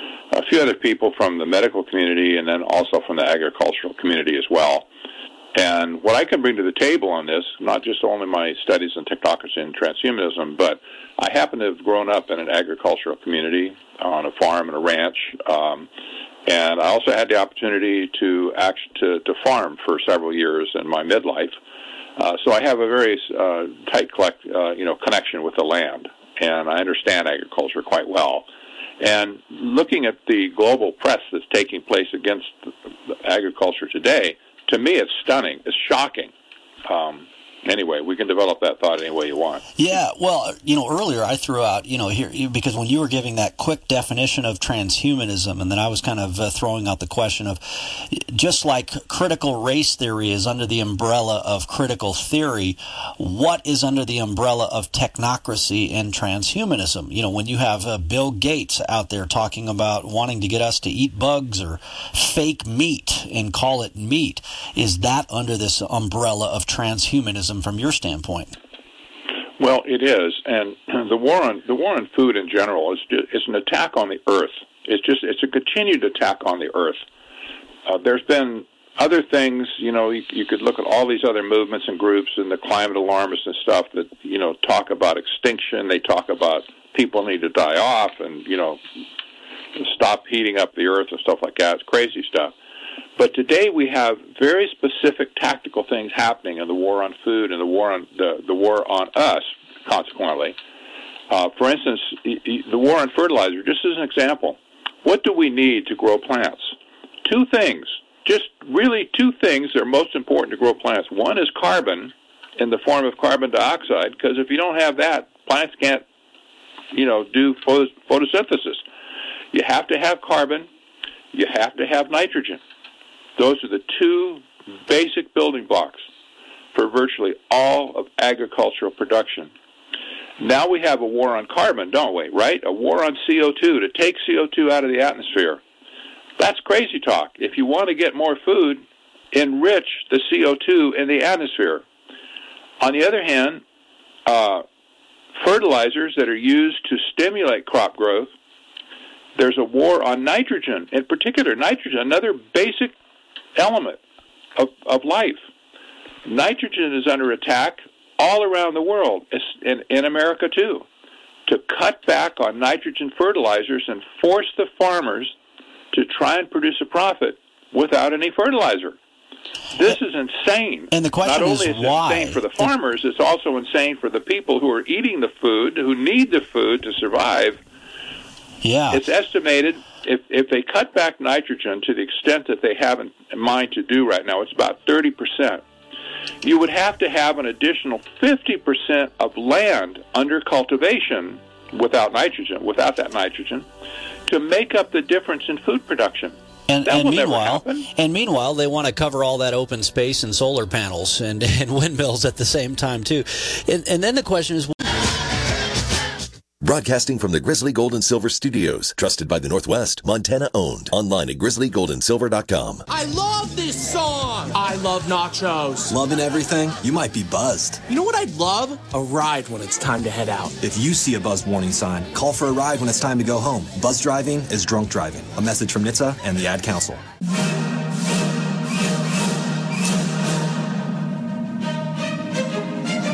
a few other people from the medical community, and then also from the agricultural community as well. And what I can bring to the table on this, not just only my studies in technocracy and transhumanism, but I happen to have grown up in an agricultural community on a farm and a ranch. Um, and I also had the opportunity to act to, to farm for several years in my midlife. Uh, so I have a very uh, tight collect, uh, you know, connection with the land, and I understand agriculture quite well. And looking at the global press that's taking place against agriculture today, to me, it's stunning. It's shocking. Um, anyway, we can develop that thought any way you want. Yeah, well, you know, earlier I threw out, you know, here because when you were giving that quick definition of transhumanism, and then I was kind of uh, throwing out the question of just like critical race theory is under the umbrella of critical theory, what is under the umbrella of technocracy and transhumanism? You know, when you have uh, Bill Gates out there talking about wanting to get us to eat bugs or fake meat and call it meat, is that under this umbrella of transhumanism? From your standpoint? Well, it is, and the war on the war on food in general is is an attack on the earth. It's just it's a continued attack on the earth. Uh, there's been other things, you know, you, you could look at all these other movements and groups and the climate alarmists and stuff that you know talk about extinction. They talk about people need to die off and you know stop heating up the earth and stuff like that. It's crazy stuff. But today we have very specific tactical things happening in the war on food and the war on the, the war on us. Consequently, uh, for instance, the war on fertilizer. Just as an example, what do we need to grow plants? Two things. Just really two things that are most important to grow plants. One is carbon in the form of carbon dioxide, because if you don't have that, plants can't, you know, do photosynthesis. You have to have carbon. You have to have nitrogen. Those are the two basic building blocks for virtually all of agricultural production. Now we have a war on carbon, don't we? Right? A war on CO2 to take CO2 out of the atmosphere. That's crazy talk. If you want to get more food, enrich the CO2 in the atmosphere. On the other hand, uh, fertilizers that are used to stimulate crop growth, there's a war on nitrogen, in particular, nitrogen, another basic element of, of life. Nitrogen is under attack all around the world, in, in America too, to cut back on nitrogen fertilizers and force the farmers to try and produce a profit without any fertilizer. This is insane. And the question Not only is, is why? insane for the farmers, it's also insane for the people who are eating the food, who need the food to survive. Yeah. It's estimated if if they cut back nitrogen to the extent that they have in mind to do right now, it's about 30 percent. You would have to have an additional 50 percent of land under cultivation without nitrogen, without that nitrogen, to make up the difference in food production. And, that and will meanwhile, never happen. and meanwhile, they want to cover all that open space and solar panels and, and windmills at the same time too. And, and then the question is, Broadcasting from the Grizzly Gold and Silver Studios, trusted by the Northwest, Montana owned. Online at grizzlygoldandsilver.com. I love this song. I love nachos. Loving everything? You might be buzzed. You know what I'd love? A ride when it's time to head out. If you see a buzz warning sign, call for a ride when it's time to go home. Buzz driving is drunk driving. A message from NHTSA and the Ad Council.